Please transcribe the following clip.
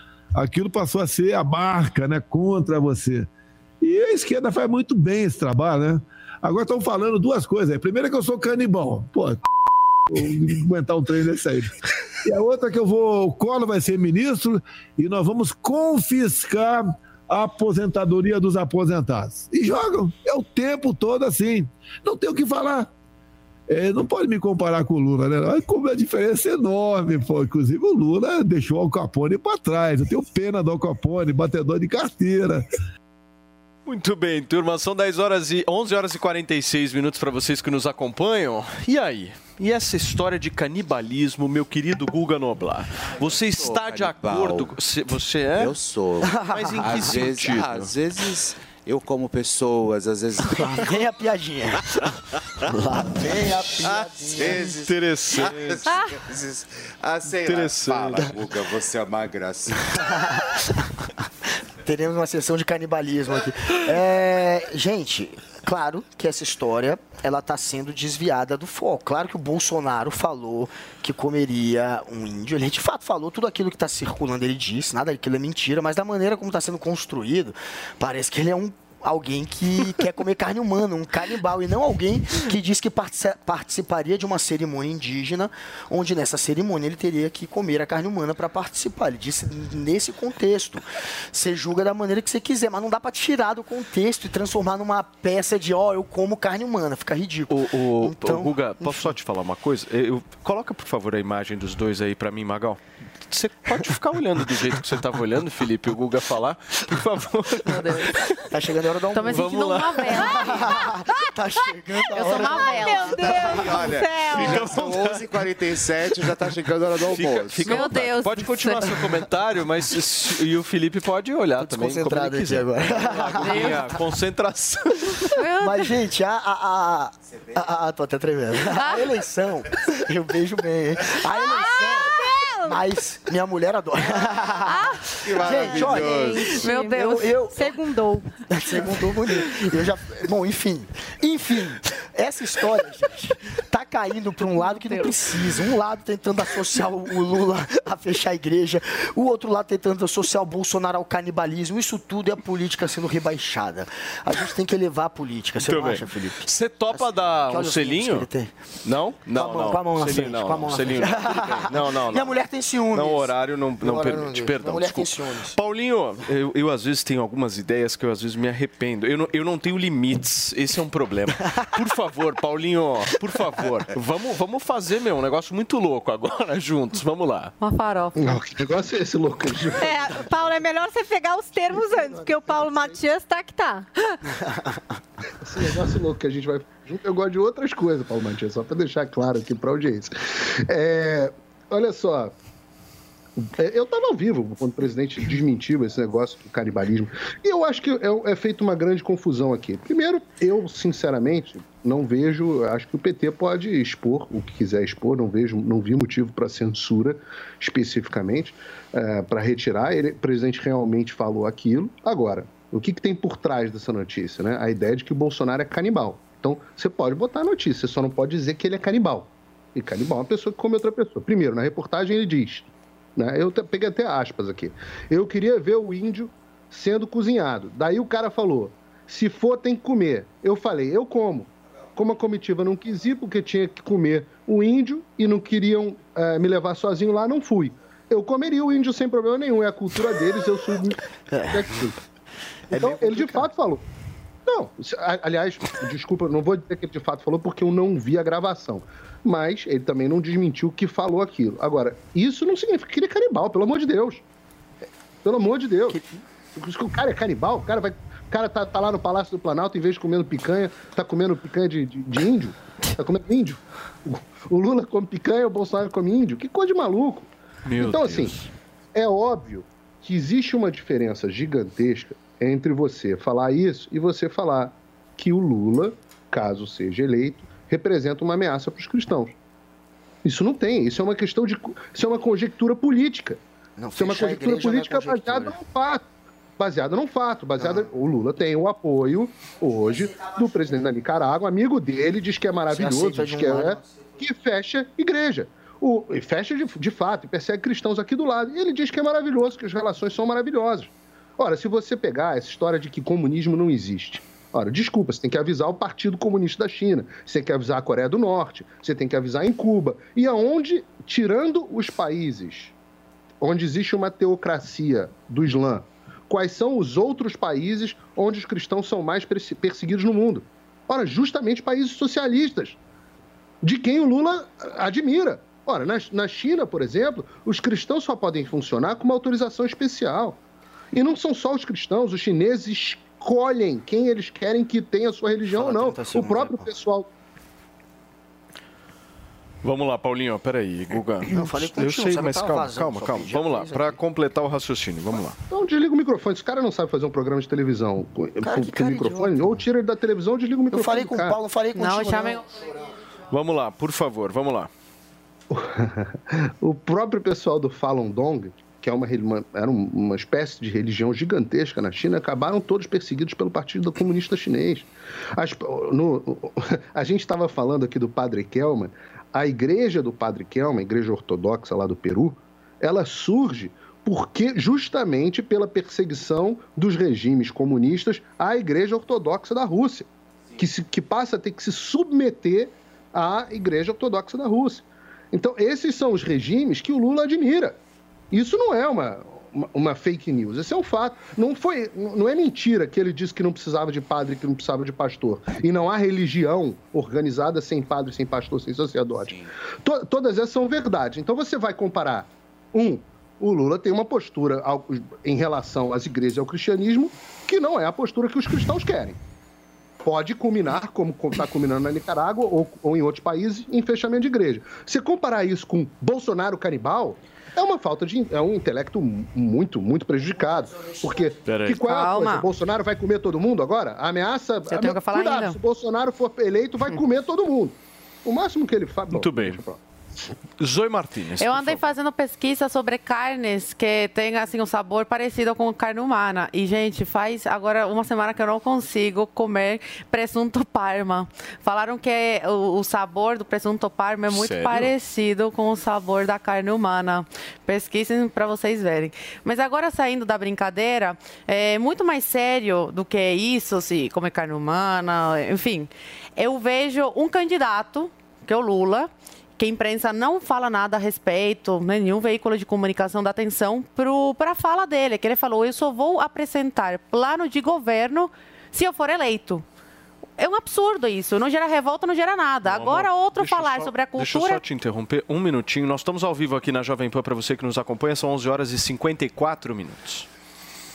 Aquilo passou a ser a marca né, contra você. E a esquerda faz muito bem esse trabalho, né? Agora estão falando duas coisas. aí. Primeiro é que eu sou canibal. Pô, aguentar um trem desse aí. E a outra é que eu vou. O Collor vai ser ministro e nós vamos confiscar a aposentadoria dos aposentados. E jogam. É o tempo todo assim. Não tem o que falar. É, não pode me comparar com o Lula, né? Mas como a diferença é enorme, pô. Inclusive o Lula deixou o Al Capone para trás. Eu tenho pena do Al Capone, batedor de carteira. Muito bem, turma, são 10 horas e 11 horas e 46 minutos para vocês que nos acompanham. E aí? E essa história de canibalismo, meu querido Guga Noblar? Você está de acordo? Você é? Eu sou. Mas em que às vezes, sentido? às vezes eu como pessoas, às vezes. Lá vem a piadinha. Lá vem a piadinha. Às vezes. Interessante. Às vezes. Ah, sei Interessante. lá. Fala, Guga, você é uma graça. Teremos uma sessão de canibalismo aqui. É, gente, claro que essa história ela está sendo desviada do foco. Claro que o Bolsonaro falou que comeria um índio. Ele de fato falou tudo aquilo que está circulando. Ele disse, nada daquilo é mentira, mas da maneira como está sendo construído, parece que ele é um alguém que quer comer carne humana, um canibal, e não alguém que diz que partici- participaria de uma cerimônia indígena, onde nessa cerimônia ele teria que comer a carne humana para participar. Ele disse nesse contexto. Você julga da maneira que você quiser, mas não dá para tirar do contexto e transformar numa peça de, ó, eu como carne humana, fica ridículo. O, Então, o Guga, posso só te falar uma coisa? Eu, coloca, por favor, a imagem dos dois aí pra mim, Magal. Você pode ficar olhando do jeito que você estava olhando, Felipe, o Guga falar, por favor. Tá chegando a hora do Tô me almoço. sentindo uma vela. tá chegando a Eu sou hora uma do- vela. Meu Deus Olha, do céu. já são 11h47, já tá chegando a hora do almoço. Fica à Meu. Deus Pode continuar seu comentário, mas e o Felipe pode olhar também. como ele desconcentrado aqui quiser. agora. Guguinha, Concentração. Mas, gente, a. a, a, a, a- tô até tremendo. A eleição, eu beijo bem, hein? A eleição. Mas minha mulher adora. gente, olha. Gente, Meu Deus. Eu, eu, Segundou. Segundou bonito. Eu já, bom, enfim. Enfim, essa história, gente, tá caindo para um lado que não precisa. Um lado tentando associar o Lula a fechar a igreja, o outro lado tentando associar o Bolsonaro ao canibalismo. Isso tudo é a política sendo rebaixada. A gente tem que elevar a política. Você não acha, Felipe? Você topa dar Que um selinho? tem. Não? Não, Com a mão- não. com a mão na frente, não. com a mão na selinho, frente. não. Não, não, não. Minha mulher tem ciúmes. Não, o horário não, não horário não permite. deixa. Perdão, Minha mulher tem desculpa. ciúmes. Paulinho, eu, eu às vezes tenho algumas ideias que eu às vezes me arrependo. Eu não, eu não tenho limites. Esse é um problema. Por favor, Paulinho, por favor. Vamos, vamos fazer, meu, um negócio muito louco agora juntos. Vamos lá. Uma farofa. Não, que negócio é esse louco? É, Paulo, é melhor você pegar os termos antes, porque o Paulo Matias tá que tá. Esse negócio louco que a gente vai junto. Eu gosto de outras coisas, Paulo Matias, só para deixar claro aqui para audiência. É, olha só. é, Eu estava ao vivo quando o presidente desmentiu esse negócio do canibalismo. E eu acho que é, é feita uma grande confusão aqui. Primeiro, eu, sinceramente, não vejo. Acho que o PT pode expor o que quiser expor, não vejo, não vi motivo para censura especificamente, para retirar. Ele, o presidente realmente falou aquilo. Agora, o que, que tem por trás dessa notícia? Né? A ideia de que o Bolsonaro é canibal. Então, você pode botar a notícia, só não pode dizer que ele é canibal. E canibal é uma pessoa que come outra pessoa. Primeiro, na reportagem ele diz, né? eu peguei até aspas aqui, eu queria ver o índio sendo cozinhado. Daí o cara falou, se for tem que comer. Eu falei, eu como. Como a comitiva não quis ir, porque tinha que comer o índio e não queriam eh, me levar sozinho lá, não fui. Eu comeria o índio sem problema nenhum, é a cultura deles, eu sou. Então, ele de fato falou. Não, aliás, desculpa, não vou dizer que ele de fato falou porque eu não vi a gravação. Mas ele também não desmentiu que falou aquilo. Agora, isso não significa que ele é canibal, pelo amor de Deus. Pelo amor de Deus. O cara é canibal, o cara, vai, o cara tá, tá lá no Palácio do Planalto, em vez de comendo picanha, tá comendo picanha de, de- de índio. Tá comendo índio. O, o Lula come picanha, o Bolsonaro come índio. Que coisa de maluco. Meu então, Deus. assim, é óbvio que existe uma diferença gigantesca entre você falar isso e você falar que o Lula, caso seja eleito, representa uma ameaça para os cristãos. Isso não tem. Isso é uma questão de. Isso é uma conjectura política. Não, isso é uma conjectura é política baseada num fato. Baseada num fato. Baseada... O Lula tem o apoio hoje do presidente da Nicarágua, amigo dele, diz que é maravilhoso, diz que é que fecha igreja. O, e fecha de, de fato e persegue cristãos aqui do lado. E ele diz que é maravilhoso, que as relações são maravilhosas. Ora, se você pegar essa história de que comunismo não existe, ora, desculpa, você tem que avisar o Partido Comunista da China, você tem que avisar a Coreia do Norte, você tem que avisar em Cuba. E aonde, tirando os países onde existe uma teocracia do Islã, quais são os outros países onde os cristãos são mais perse- perseguidos no mundo? Ora, justamente países socialistas, de quem o Lula admira. Ora, na, na China, por exemplo, os cristãos só podem funcionar com uma autorização especial. E não são só os cristãos, os chineses escolhem quem eles querem que tenha a sua religião ou não. O próprio pessoal Vamos lá, Paulinho, peraí, Guga. Não, eu falei eu contigo, sei, só que mas eu calma, vazando, calma, calma. Vamos lá, para completar o raciocínio, vamos lá. Então desliga o microfone. Se o cara não sabe fazer um programa de televisão com, com- com cara microfone, ou tira ele da televisão ou desliga o microfone. Eu falei com o. Paulo, não falei contigo. Não, chamem. Vamos lá, por favor, vamos lá. o próprio pessoal do Falun Gong, que é uma, uma- era um- uma espécie de religião gigantesca na China, acabaram todos perseguidos pelo Partido Comunista Chinês. As- no- a gente estava falando aqui do Padre Kelman. A igreja do Padre Kelman, a igreja ortodoxa lá do Peru, ela surge porque justamente pela perseguição dos regimes comunistas à igreja ortodoxa da Rússia, que, se- que passa a ter que se submeter à igreja ortodoxa da Rússia. Então, esses são os regimes que o Lula admira. Isso não é uma, uma, fake news, esse é um fato. Não, foi, não é mentira que ele disse que não precisava de padre, que não precisava de pastor. E não há religião organizada sem padre, sem pastor, sem sacerdote. To- todas essas são verdades. Então, você vai comparar, um, o Lula tem uma postura ao- em relação às igrejas e ao cristianismo que não é a postura que os cristãos querem pode culminar, como está culminando na Nicarágua ou, ou em outros países, em fechamento de igreja. Se comparar isso com Bolsonaro canibal, é uma falta de. é um intelecto muito, muito prejudicado. Porque que qual é a Calma. coisa? Bolsonaro vai comer todo mundo agora? A ameaça. Você o falar cuidado, ainda? se Bolsonaro for eleito, vai comer todo mundo. O máximo que ele faz. Muito bem. Zoe Martinez. Eu andei fazendo pesquisa sobre carnes que tem assim um sabor parecido com carne humana. E gente, faz agora uma semana que eu não consigo comer presunto parma. Falaram que o, o sabor do presunto parma é muito Sério? parecido com o sabor da carne humana. Pesquisem para vocês verem. Mas agora saindo da brincadeira, é muito mais sério do que isso, se comer carne humana, enfim. Eu vejo um candidato, que é o Lula, que a imprensa não fala nada a respeito, né, nenhum veículo de comunicação dá atenção para a fala dele, que ele falou, eu só vou apresentar plano de governo se eu for eleito. É um absurdo isso, não gera revolta, não gera nada. Agora outro Deixa eu falar só- sobre a Deixa eu cultura... só te interromper um minutinho. Nós estamos ao vivo aqui na Jovem Pan para você que nos acompanha. São 11 horas e 54 minutos.